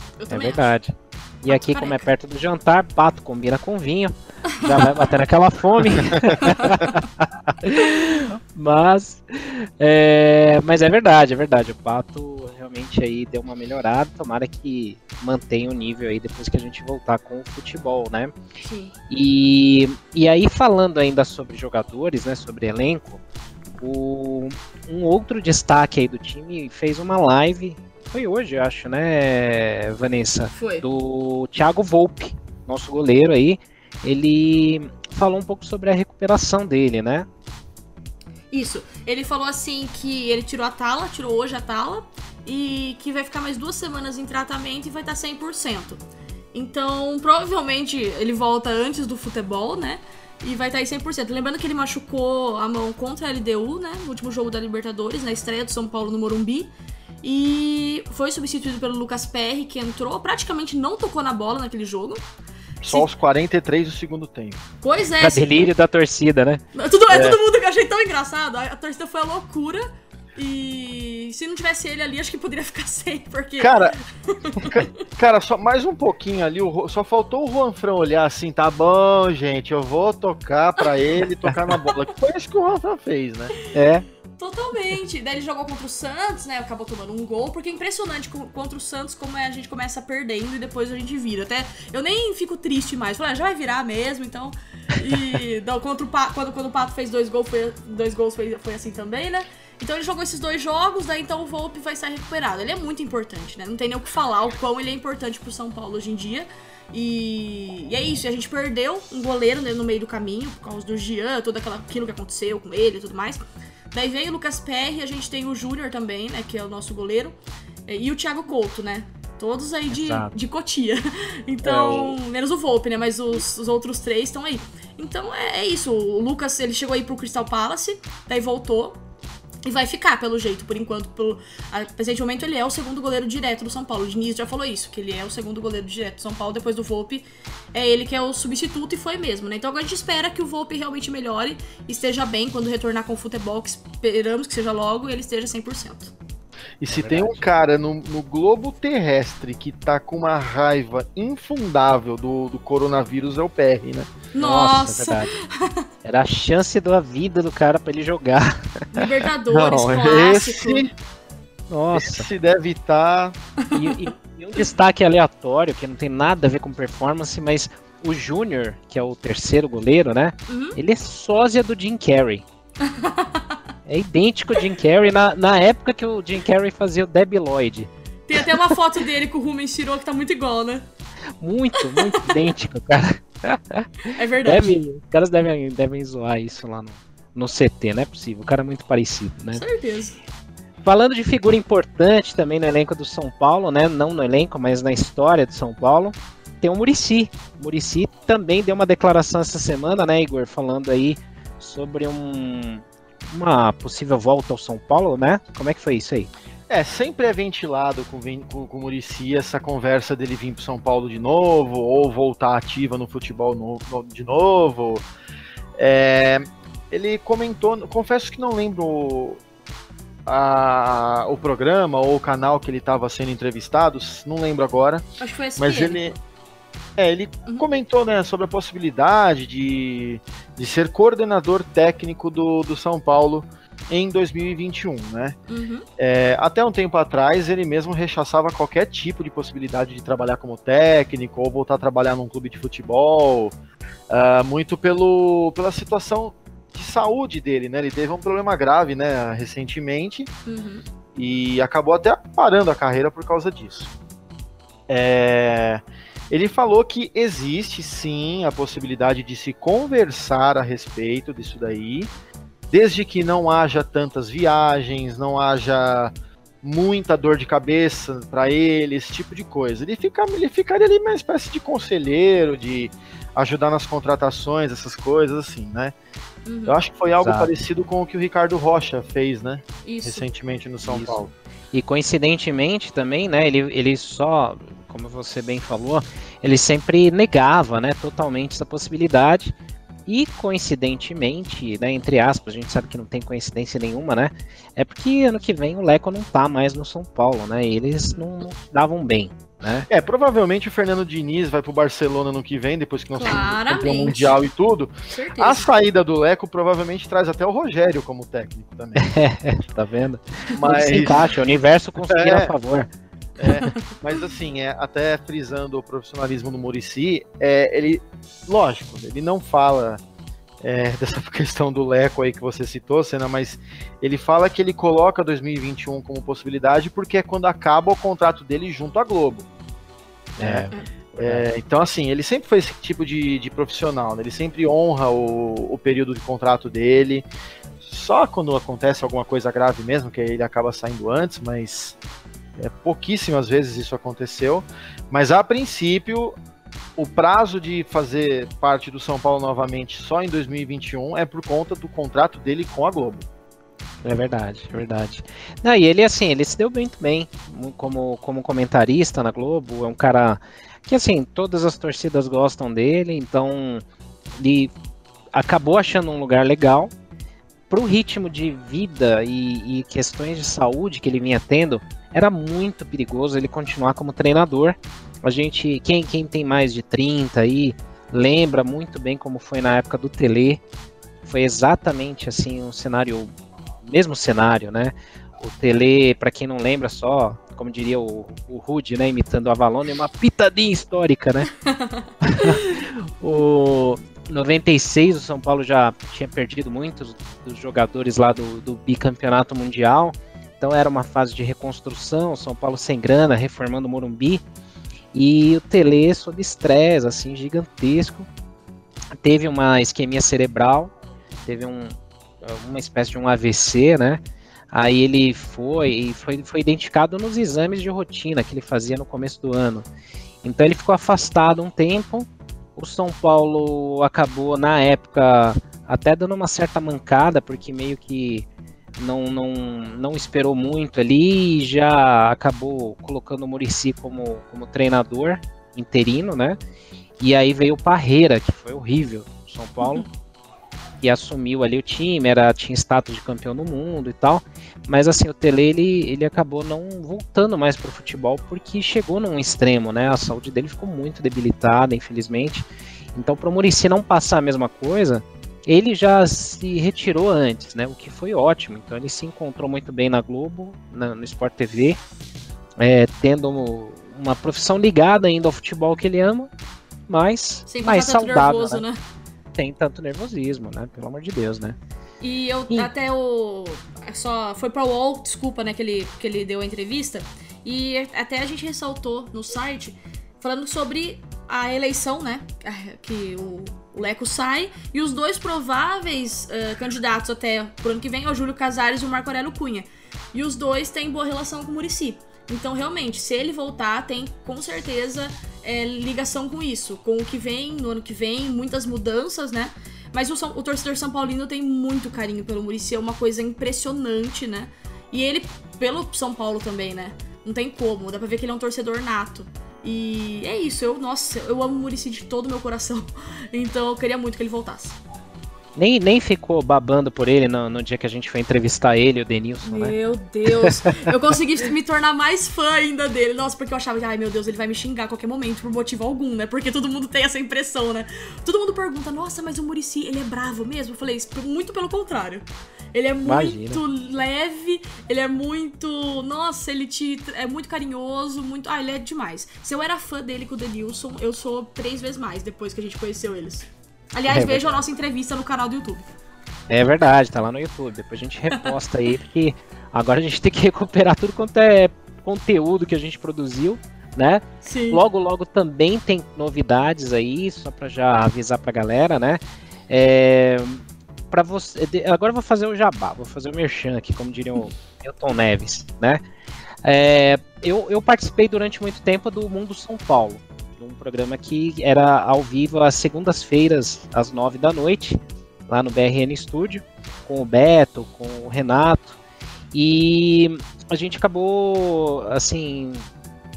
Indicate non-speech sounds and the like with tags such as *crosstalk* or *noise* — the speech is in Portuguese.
é verdade. Acho. E aqui, como é perto do jantar, pato combina com vinho. Já vai bater aquela fome. *laughs* mas, é, mas é verdade, é verdade. O pato realmente aí deu uma melhorada. Tomara que mantenha o nível aí depois que a gente voltar com o futebol, né? Sim. E, e aí, falando ainda sobre jogadores, né? Sobre elenco, o, um outro destaque aí do time fez uma live foi hoje, acho, né, Vanessa? Foi. Do Thiago Volpe, nosso goleiro aí. Ele falou um pouco sobre a recuperação dele, né? Isso. Ele falou assim que ele tirou a tala, tirou hoje a tala, e que vai ficar mais duas semanas em tratamento e vai estar 100%. Então, provavelmente ele volta antes do futebol, né? E vai estar aí 100%. Lembrando que ele machucou a mão contra a LDU, né? No último jogo da Libertadores, na estreia do São Paulo no Morumbi. E foi substituído pelo Lucas Perry, que entrou, praticamente não tocou na bola naquele jogo. Só Se... aos 43 do segundo tempo. Pois é. Pra delírio da torcida, né? Tudo, é. é todo mundo que eu achei tão engraçado. A torcida foi a loucura. E se não tivesse ele ali, acho que poderia *laughs* ficar sem, porque. Cara, cara, só mais um pouquinho ali, só faltou o Juanfran olhar assim, tá bom, gente, eu vou tocar pra ele tocar na bola. Que foi isso que o Juanfran fez, né? É. Totalmente. Daí ele jogou contra o Santos, né? Acabou tomando um gol, porque é impressionante contra o Santos como é, a gente começa perdendo e depois a gente vira. Até eu nem fico triste mais. Falei, ah, já vai virar mesmo, então. E *laughs* não, contra o Pato, quando, quando o Pato fez dois gols, foi, dois gols foi, foi assim também, né? Então ele jogou esses dois jogos, daí então o Volpe vai estar recuperado. Ele é muito importante, né? Não tem nem o que falar o quão ele é importante pro São Paulo hoje em dia. E, e é isso, a gente perdeu um goleiro né, no meio do caminho, por causa do Jean, tudo aquilo que aconteceu com ele e tudo mais. Daí vem o Lucas Perry, a gente tem o Júnior também, né? Que é o nosso goleiro. E o Thiago Couto, né? Todos aí de, de Cotia. *laughs* Então, é, menos o Volpe, né? Mas os, os outros três estão aí. Então é, é, isso. O Lucas, ele chegou aí pro Crystal Palace, daí voltou. E vai ficar, pelo jeito, por enquanto. Pelo, a, presente momento, ele é o segundo goleiro direto do São Paulo. O Diniz já falou isso, que ele é o segundo goleiro direto do São Paulo. Depois do Volpe, é ele que é o substituto e foi mesmo, né? Então agora a gente espera que o Volpe realmente melhore, esteja bem quando retornar com o futebol, que esperamos que seja logo, e ele esteja 100%. E se é tem um cara no, no, globo terrestre que tá com uma raiva infundável do, do coronavírus, é o PR, né? Nossa! Nossa é Era a chance da vida do cara para ele jogar. Libertadores, Não, clássico. Esse, Nossa. Esse deve estar. Tá... E, e, e um destaque aleatório, que não tem nada a ver com performance, mas o Júnior, que é o terceiro goleiro, né? Uhum. Ele é sósia do Jim Carrey. *laughs* é idêntico ao Jim Carrey na, na época que o Jim Carrey fazia o Debbie Lloyd. Tem até uma foto dele que o Rubens tirou que tá muito igual, né? Muito, muito idêntico, cara. É verdade. Deve, os caras devem, devem zoar isso lá no, no CT, não é possível. O cara é muito parecido, né? Certeza. Falando de figura importante também no elenco do São Paulo, né? Não no elenco, mas na história do São Paulo, tem o Murici. O Murici também deu uma declaração essa semana, né, Igor? Falando aí sobre um, uma possível volta ao São Paulo, né? Como é que foi isso aí? É, sempre é ventilado com, com, com o Murici essa conversa dele vir para São Paulo de novo, ou voltar ativa no futebol no, no, de novo. É, ele comentou, confesso que não lembro a, o programa ou o canal que ele estava sendo entrevistado, não lembro agora. Acho que foi esse Mas ele. É, ele uhum. comentou né, sobre a possibilidade de, de ser coordenador técnico do, do São Paulo em 2021, né? Uhum. É, até um tempo atrás, ele mesmo rechaçava qualquer tipo de possibilidade de trabalhar como técnico ou voltar a trabalhar num clube de futebol, uh, muito pelo, pela situação de saúde dele, né? Ele teve um problema grave, né, recentemente, uhum. e acabou até parando a carreira por causa disso. É, ele falou que existe sim a possibilidade de se conversar a respeito disso daí, desde que não haja tantas viagens, não haja muita dor de cabeça para ele, esse tipo de coisa. Ele, fica, ele ficaria ali uma espécie de conselheiro, de ajudar nas contratações, essas coisas assim, né? Uhum. Eu acho que foi algo Exato. parecido com o que o Ricardo Rocha fez, né? Isso. Recentemente no São Isso. Paulo. E coincidentemente também, né? Ele, ele só, como você bem falou, ele sempre negava, né? Totalmente essa possibilidade. E coincidentemente, né, entre aspas, a gente sabe que não tem coincidência nenhuma, né? É porque ano que vem o Leco não tá mais no São Paulo, né? E eles não, não davam bem, né? É, provavelmente o Fernando Diniz vai pro Barcelona no que vem, depois que nós temos campeão mundial e tudo. Certeza. A saída do Leco provavelmente traz até o Rogério como técnico também. É, *laughs* tá vendo? Mas se encaixa, o universo conspira é, a favor. É, mas assim, é, até frisando o profissionalismo do Murici, é, ele, lógico, ele não fala é, *laughs* dessa questão do Leco aí que você citou, Senna, mas ele fala que ele coloca 2021 como possibilidade porque é quando acaba o contrato dele junto à Globo. É. É, então, assim, ele sempre foi esse tipo de, de profissional, né? ele sempre honra o, o período de contrato dele. Só quando acontece alguma coisa grave mesmo, que ele acaba saindo antes, mas é, pouquíssimas vezes isso aconteceu. Mas a princípio, o prazo de fazer parte do São Paulo novamente só em 2021 é por conta do contrato dele com a Globo. É verdade, é verdade. Não, e ele, assim, ele se deu muito bem como, como comentarista na Globo. É um cara que, assim, todas as torcidas gostam dele, então ele acabou achando um lugar legal. Pro ritmo de vida e, e questões de saúde que ele vinha tendo, era muito perigoso ele continuar como treinador. A gente, quem, quem tem mais de 30 aí, lembra muito bem como foi na época do Tele. Foi exatamente assim um cenário, mesmo cenário, né? O Tele, para quem não lembra só, como diria o, o Rude, né, imitando o Avalon, é uma pitadinha histórica, né? *laughs* o 96 o São Paulo já tinha perdido muitos dos jogadores lá do, do bicampeonato mundial. Então era uma fase de reconstrução, São Paulo sem grana, reformando o Morumbi. E o Tele sob estresse, assim, gigantesco. Teve uma isquemia cerebral, teve um, uma espécie de um AVC, né? Aí ele foi e foi, foi identificado nos exames de rotina que ele fazia no começo do ano. Então ele ficou afastado um tempo. O São Paulo acabou, na época, até dando uma certa mancada, porque meio que não, não, não esperou muito ali e já acabou colocando o Murici como, como treinador interino, né? E aí veio o Parreira, que foi horrível, São Paulo, e assumiu ali o time, era, tinha status de campeão do mundo e tal. Mas assim, o Tele ele, ele acabou não voltando mais para o futebol porque chegou num extremo, né? A saúde dele ficou muito debilitada, infelizmente. Então, para o Murici não passar a mesma coisa, ele já se retirou antes, né? O que foi ótimo. Então ele se encontrou muito bem na Globo, na, no Sport TV, é, tendo uma profissão ligada ainda ao futebol que ele ama, mas Sem mais saudável, nervoso, né? né? Tem tanto nervosismo, né? Pelo amor de Deus, né? E eu Sim. até o. é Só. Foi pra UOL, desculpa, né, que ele, que ele deu a entrevista. E até a gente ressaltou no site, falando sobre a eleição, né? Que o, o Leco sai. E os dois prováveis eh, candidatos até pro ano que vem é o Júlio Casares e o Marco Aurélio Cunha. E os dois têm boa relação com o Murici. Então, realmente, se ele voltar, tem com certeza é, ligação com isso. Com o que vem, no ano que vem, muitas mudanças, né? Mas o, o torcedor São Paulino tem muito carinho pelo Murici, é uma coisa impressionante, né? E ele, pelo São Paulo também, né? Não tem como, dá pra ver que ele é um torcedor nato. E é isso, eu, nossa, eu amo o Murici de todo o meu coração. *laughs* Então eu queria muito que ele voltasse. Nem, nem ficou babando por ele no, no dia que a gente foi entrevistar ele, o Denilson, né? Meu Deus, eu consegui *laughs* me tornar mais fã ainda dele. Nossa, porque eu achava, ai meu Deus, ele vai me xingar a qualquer momento por motivo algum, né? Porque todo mundo tem essa impressão, né? Todo mundo pergunta, nossa, mas o Murici, ele é bravo mesmo? Eu falei, muito pelo contrário. Ele é Imagina. muito leve, ele é muito. Nossa, ele te. É muito carinhoso, muito. Ah, ele é demais. Se eu era fã dele com o Denilson, eu sou três vezes mais depois que a gente conheceu eles. Aliás, É vejam a nossa entrevista no canal do YouTube. É verdade, tá lá no YouTube. Depois a gente reposta aí, porque agora a gente tem que recuperar tudo quanto é conteúdo que a gente produziu, né? Sim. Logo, logo também tem novidades aí, só pra já avisar pra galera, né? É, para você, agora eu vou fazer o jabá, vou fazer o merchan aqui, como diria o Milton Neves, né? É, eu, eu participei durante muito tempo do Mundo São Paulo, um programa que era ao vivo às segundas-feiras, às nove da noite, lá no BRN Studio, com o Beto, com o Renato, e a gente acabou, assim,